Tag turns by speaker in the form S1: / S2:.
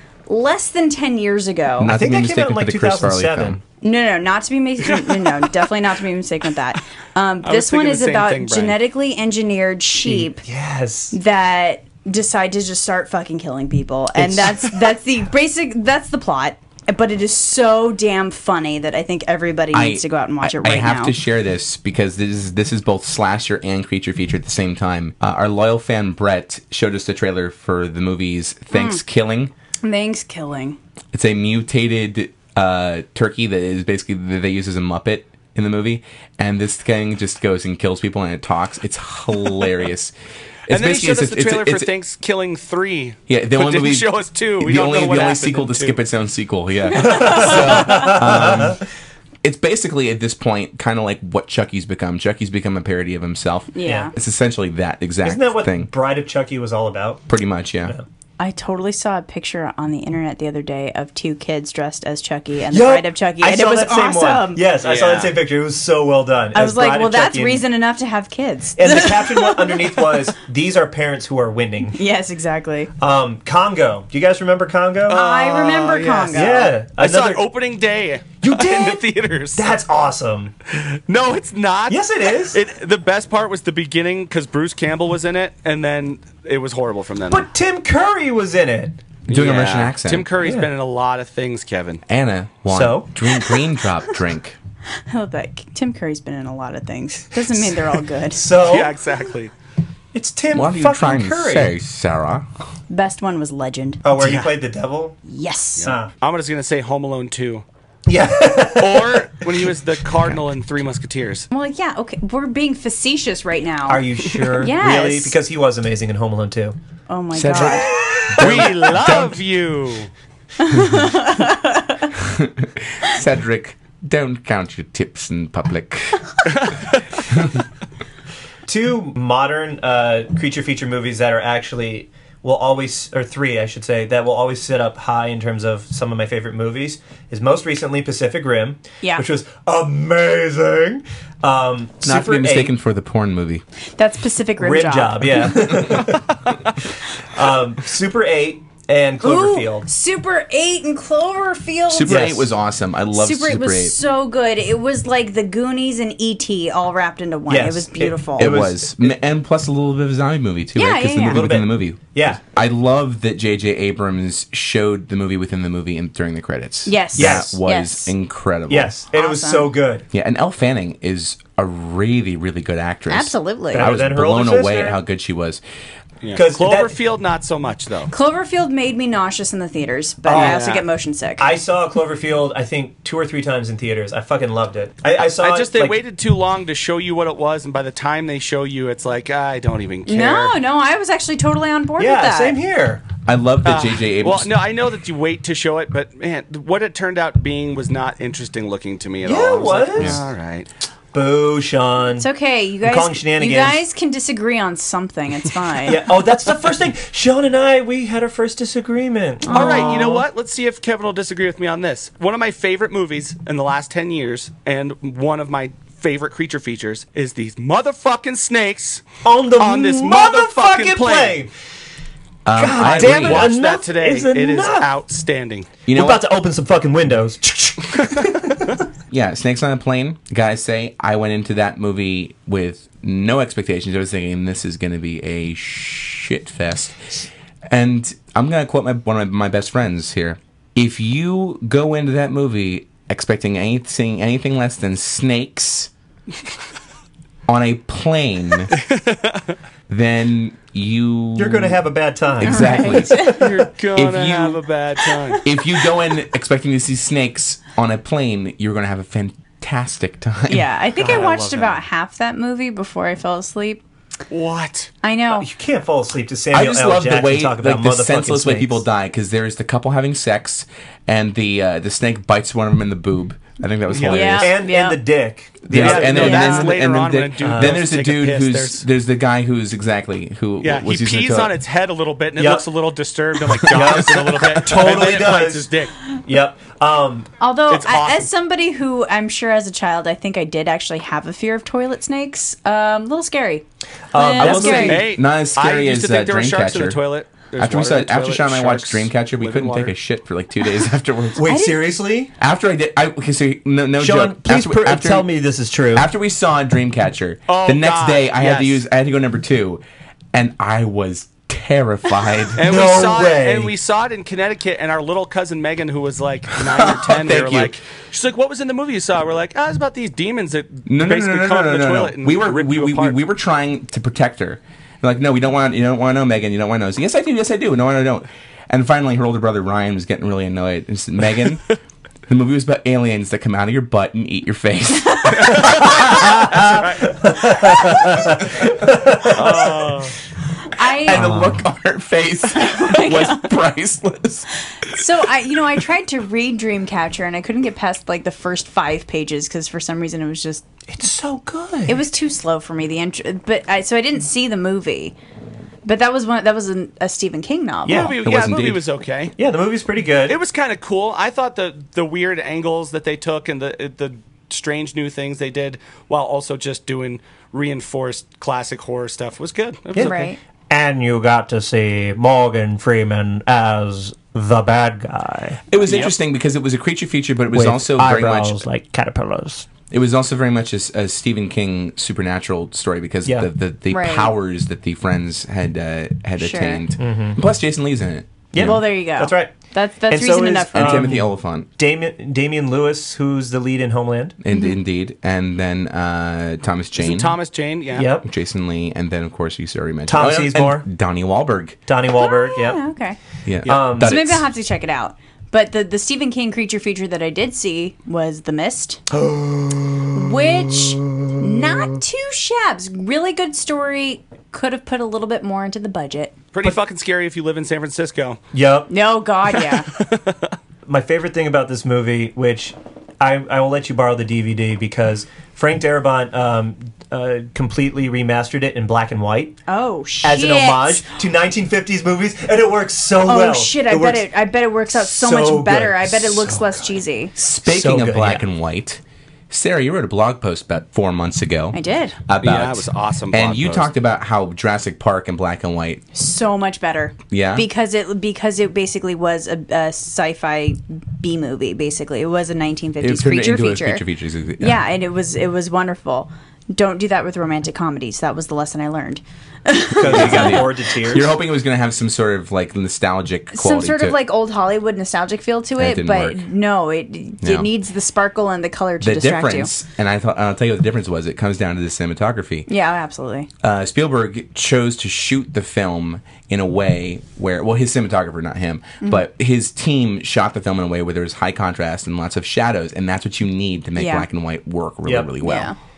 S1: less than ten years ago.
S2: I think
S3: Not
S2: that
S3: to be
S2: came out in
S3: mistaken
S2: like
S3: for the Chris Farley
S2: 2007.
S3: film.
S1: No, no, not to be mistaken. no, no, definitely not to be mistaken with that. Um,
S4: was
S1: this one
S4: thinking the
S1: is
S4: same
S1: about
S4: thing, Brian.
S1: genetically engineered sheep
S2: Yes.
S1: that decide to just start fucking killing people, and that's that's the basic. That's the plot. But it is so damn funny that I think everybody needs to go out and watch
S3: I-
S1: it right
S3: I have
S1: now.
S3: to share this because this is this is both slasher and creature feature at the same time. Uh, our loyal fan Brett showed us the trailer for the movies Thanksgiving.
S1: Thanks, killing.
S3: It's a mutated uh, turkey that is basically that they use as a muppet in the movie, and this thing just goes and kills people and it talks. It's hilarious. It's
S4: And then he showed
S3: it's
S4: us
S3: a-
S4: the
S3: it's a-
S4: trailer
S3: it's
S4: for
S3: a-
S4: Thanksgiving Three.
S3: Yeah, the
S4: but
S3: only
S4: didn't
S3: movie,
S4: show us two. We
S3: the
S4: don't
S3: only
S4: know what
S3: the only
S4: happened
S3: sequel
S4: in
S3: to
S4: two.
S3: skip its own sequel. Yeah. So, um, it's basically at this point kind of like what Chucky's become. Chucky's become a parody of himself.
S1: Yeah.
S3: It's essentially that exact
S2: Isn't that what
S3: thing.
S2: Bride of Chucky was all about?
S3: Pretty much, yeah.
S1: I totally saw a picture on the internet the other day of two kids dressed as Chucky and the
S2: Yup.
S1: Bride of Chucky, and it was awesome.
S2: Yes, I saw
S4: Yeah.
S2: that same picture. It was so well done.
S1: I was like, well, that's reason enough to have kids.
S2: And the caption wa- underneath was, "These are parents who are winning."
S1: yes, exactly.
S2: Um, Congo. Do you guys remember Congo?
S3: Uh,
S1: I remember Congo.
S2: yeah,
S4: I saw it
S2: another-
S4: opening day.
S2: You
S4: in the
S2: did.
S4: theaters.
S2: That's awesome.
S4: no, it's not.
S2: Yes, it is.
S4: It, the best part was the beginning because Bruce Campbell was in it, and then it was horrible from then. on.
S2: But Tim Curry was in it.
S3: Doing
S4: Yeah.
S3: a Russian accent.
S4: Tim Curry's
S2: Yeah.
S4: been in a lot of things, Kevin.
S3: Anna wants
S2: So?
S3: dream, green drop drink.
S1: Oh, but Tim Curry's been in a lot of things. Doesn't mean they're all good.
S2: So
S4: Yeah, exactly.
S2: it's Tim
S3: What are you
S2: fucking
S3: trying
S2: Curry.
S3: to say, Sarah?
S1: Best one was Legend.
S2: Oh, where he played the devil?
S1: Yes.
S2: Ah.
S4: I'm just gonna say Home Alone Two,
S2: Yeah.
S4: or when he was the Cardinal in Three Musketeers.
S1: Well, yeah. Okay, we're being facetious right now.
S2: Are you sure?
S1: Yes.
S2: Really? Because he was amazing in Home Alone too.
S1: Oh my
S3: Cedric.
S1: god.
S4: We love you.
S3: Cedric, don't count your tips in public.
S2: Two modern uh, creature feature movies that are actually will always or three I should say that will always sit up high in terms of some of my favorite movies is most recently Pacific Rim,
S1: Yeah.
S2: which was amazing. Um,
S3: Not to
S2: Super
S3: be mistaken
S2: Eight,
S3: for the porn movie.
S1: That's Pacific Rim,
S2: Rim job, yeah. um, Super Eight and
S1: Ooh,
S2: Cloverfield.
S1: Super Eight and Cloverfield.
S3: Super
S2: Yes.
S3: 8 was awesome. I love
S1: Super
S3: Super,
S1: 8 was
S3: 8.
S1: so good. It was like the Goonies and E.T. all wrapped into one. it
S2: Yes,
S1: was
S2: it-
S1: beautiful.
S3: It
S2: was-
S3: was, M and plus a little bit of a zombie movie too,
S1: Yeah,
S3: right?
S1: yeah,
S3: the
S1: yeah.
S3: movie
S2: Little
S3: within the
S2: bit.
S3: movie.
S2: Yeah.
S3: I love that J.J. Abrams showed the movie within the movie and during the credits.
S1: Yes.
S3: that
S2: Yes.
S3: was
S1: Yes.
S3: incredible.
S2: Yes, and it was
S1: Awesome.
S2: so good.
S3: yeah, and Elle Fanning is a really, really good actress.
S1: Absolutely.
S3: I was
S2: Better than her older
S3: blown away
S2: sister.
S3: at how good she was.
S4: Yeah.
S2: 'Cause that-
S4: Cloverfield, not so much though.
S1: Cloverfield made me nauseous in the theaters, but I also
S4: yeah.
S1: get motion sick.
S2: Oh, I saw Cloverfield, I think, two or three times in theaters. I fucking loved it. I, I saw
S4: I just
S2: it,
S4: they
S2: like-
S4: waited too long to show you what it was, and by the time they show you, it's like "Ah, I don't even care.
S1: no, no, I was actually totally on board with
S2: Yeah,
S1: that.
S2: same here.
S3: I love
S2: Ah.
S3: that J.J. Abrams.
S4: Well, no, I know that you wait to show it, but man, th- what it turned out being was not interesting looking to me at
S2: Yeah,
S4: all.
S2: it
S4: I was like,
S2: was.
S4: "Yeah, all right.
S2: Boo, Sean.
S1: It's okay. You
S2: calling
S1: guys, you
S2: shenanigans.
S1: guys can disagree on something. It's fine.
S2: Yeah. Oh, that's the first thing. Sean and I, we had our first disagreement.
S1: Oh.
S4: All right, you know what? Let's see if Kevin will disagree with me on this. One of my favorite movies in the last 10 years, and one of my favorite creature features, is these motherfucking snakes
S2: On the
S4: on this
S2: motherfucking
S4: motherfucking
S2: plane.
S4: plane.
S2: God
S3: Um, I
S2: damn it!
S3: agree.
S4: Watch
S2: enough
S4: that today.
S2: Is
S4: it is
S2: enough.
S4: outstanding.
S3: you know
S2: We're
S3: what?
S2: about to open some fucking windows.
S3: Yeah, Snakes on a Plane. Guys say I went into that movie with no expectations. I was thinking this is going to be a shit fest. And I'm going to quote my, one of my, my best friends here. If you go into that movie expecting anything anything less than snakes on a plane, then you
S2: You're going to have a bad time.
S3: exactly.
S4: You're going to
S3: you-
S4: have a bad time.
S3: If you go in expecting to see snakes on a plane, you're going to have a fantastic time.
S1: Yeah, I think
S2: God,
S1: I
S2: I
S1: watched
S2: love that.
S1: about half that movie before I fell asleep.
S4: What?
S1: I know.
S2: You can't fall asleep to Samuel
S3: I just
S2: L.
S3: love
S2: Jackson
S3: the way,
S2: talk
S3: like
S2: about
S3: the
S2: motherfucking
S3: senseless way
S2: snakes.
S3: people die because there is the couple having sex, and the uh, the snake bites one of them in the boob. I think that was
S4: Yeah.
S3: hilarious.
S1: Yeah.
S2: And, and the dick. The
S3: There's-
S2: other-
S3: and
S4: no,
S3: then,
S4: that's
S3: and then,
S4: later
S3: and then
S4: on
S3: the-
S4: when a dude
S3: then
S4: goes
S3: there's
S4: to
S3: a
S4: take a
S3: dude
S4: piss,
S3: who's there's,
S4: there's-
S3: the guy who's exactly who
S4: Yeah,
S3: was
S4: he
S3: using the
S4: pees
S3: toilet.
S4: on its head a little bit, and it
S2: Yep.
S4: looks a little disturbed and like yawns a little bit. and
S2: Totally
S4: then it bites
S2: does.
S4: his dick.
S2: Yep. Um,
S1: Although,
S4: It's
S1: I-
S4: awesome.
S1: as somebody who I'm sure as a child, I think I did actually have a fear of toilet snakes. Um, a little scary.
S2: I
S1: Little
S2: will say-
S1: scary.
S4: Hey,
S3: Not as
S4: I
S3: scary
S4: used
S3: as
S4: to think
S3: uh,
S4: there were sharks in
S3: Dreamcatcher.
S4: the toilet. There's
S3: after we
S4: water in
S3: started,
S4: the
S3: after
S4: toilet,
S3: Sean and I watched
S4: sharks
S3: Dreamcatcher, we
S4: live in
S3: couldn't take
S4: water.
S3: a shit for like two days afterwards.
S2: wait,
S1: didn't-
S2: seriously?
S3: After I did, I, okay, so no, no
S2: Sean,
S3: joke.
S2: please
S3: After we-
S2: pr-
S3: after-
S2: tell me this is true.
S3: after we saw Dreamcatcher,
S4: Oh,
S3: the next
S4: God,
S3: day I had to
S4: yes.
S3: use I had to go number two, and I was terrified.
S4: And
S2: No
S4: we saw
S2: way.
S4: It, and we saw it in Connecticut, and our little cousin Megan, who was like nine or ten, they
S3: Thank
S4: were
S3: you.
S4: like, "She's like, what was in the movie you saw?" We're like, "Ah, it's about these demons that
S3: no, no, no,
S4: basically
S3: no, no,
S4: come
S3: no,
S4: up
S3: no,
S4: the
S3: no,
S4: toilet
S3: no.
S4: and
S3: We were
S4: rip
S3: we,
S4: you
S3: we, we,
S4: apart."
S3: we were trying to protect her. They're like, no, we don't want you don't want to know Megan. You don't want to know. I was like, yes, I do. Yes, I do. No, I don't. And finally, her older brother Ryan was getting really annoyed and said, Megan. The movie was about aliens that come out of your butt and eat your face.
S1: I
S3: and the look on her face
S4: Oh
S3: was priceless.
S1: so I you know I tried to read Dreamcatcher and I couldn't get past like the first five pages because for some reason it was just
S2: it's so good.
S1: it was too slow for me the intro. But I so I didn't see the movie. But that was one that was an, a Stephen King novel.
S2: Yeah.
S4: movie,
S3: It
S4: yeah,
S3: was
S4: the movie
S3: indeed.
S4: was okay.
S2: yeah, the movie's pretty good.
S4: It was kind of cool. I thought the the weird angles that they took and the the strange new things they did, while also just doing reinforced classic horror stuff, was good. It was okay.
S1: right.
S2: and you got to see Morgan Freeman as the bad guy.
S3: It was interesting because it was a creature feature, but it was
S2: with
S3: also very much
S2: eyebrows like caterpillars.
S3: It was also very much a, s- a Stephen King supernatural story because
S2: Yeah.
S3: the the, the
S1: Right.
S3: powers that the friends had uh, had
S1: Sure.
S3: attained. Plus, Jason Lee's in it.
S2: Mm-hmm. Yeah. Um,
S1: Well, there you go.
S2: That's right.
S1: That's that's
S2: And so
S1: reason
S2: is-
S1: enough for
S3: and
S1: me.
S3: Timothy Oliphant,
S2: Damien Damian Lewis, who's the lead in Homeland.
S3: and,
S1: Mm-hmm.
S3: indeed, and then uh, Thomas Jane,
S4: Thomas Jane, yeah.
S2: Yep.
S3: Jason Lee, and then of course you already mentioned
S2: Tom
S3: and-
S2: Sizemore.
S3: and Donnie Wahlberg.
S2: Donnie Wahlberg.
S1: Yeah,
S2: Yep.
S1: okay.
S3: Yeah,
S2: Um,
S1: So
S3: Duddits.
S1: maybe I'll have to check it out. But the, the Stephen King creature feature that I did see was The Mist,
S2: Oh.
S1: which not too shabs. Really good story. Could have put a little bit more into the budget.
S4: Pretty fucking scary if you live in San Francisco.
S2: Yep.
S1: No, God, yeah.
S2: My favorite thing about this movie, which I, I will let you borrow the DVD because Frank Darabont um, uh, completely remastered it in black and white
S1: Oh shit.
S2: as an homage to 1950s movies, and it works so
S1: Oh
S2: well.
S1: shit! I bet
S2: works-
S1: it. I bet it works out so,
S2: so
S1: much better.
S2: good.
S1: I bet it looks
S2: So
S1: less cheesy.
S3: Speaking
S2: so
S3: of
S2: good,
S3: black
S2: yeah.
S3: and white, Sarah, you wrote a blog post about four months ago.
S1: I did.
S3: About,
S4: Yeah, it was awesome blog
S3: And you
S4: post.
S3: talked about how Jurassic Park and black and white
S1: So much better.
S3: Yeah?
S1: Because it because it basically was a, a sci-fi B movie. Basically, it was a 1950s
S3: turned
S1: creature
S3: into a
S1: feature.
S3: creature feature.
S1: yeah and it was it was wonderful Don't do that with romantic comedies. That was the lesson I learned.
S2: because you got
S3: Yeah.
S2: bored to tears.
S3: You're hoping it was going to have some sort of like nostalgic quality.
S1: Some sort
S3: to
S1: of
S3: it.
S1: like old Hollywood nostalgic feel to
S3: That
S1: it,
S3: didn't
S1: but
S3: work.
S1: no, it it
S3: No.
S1: needs the sparkle and the color to
S3: the
S1: distract
S3: difference. And I thought I'll tell you what the difference was. It comes down to the cinematography.
S1: you. Yeah, absolutely.
S3: uh, Spielberg chose to shoot the film in a way where, well, his cinematographer, not him,
S1: Mm-hmm.
S3: but his team shot the film in a way where there was high contrast and lots of shadows, and that's what you need to make
S1: Yeah.
S3: black and white work really,
S2: Yep.
S3: really well.
S1: Yeah.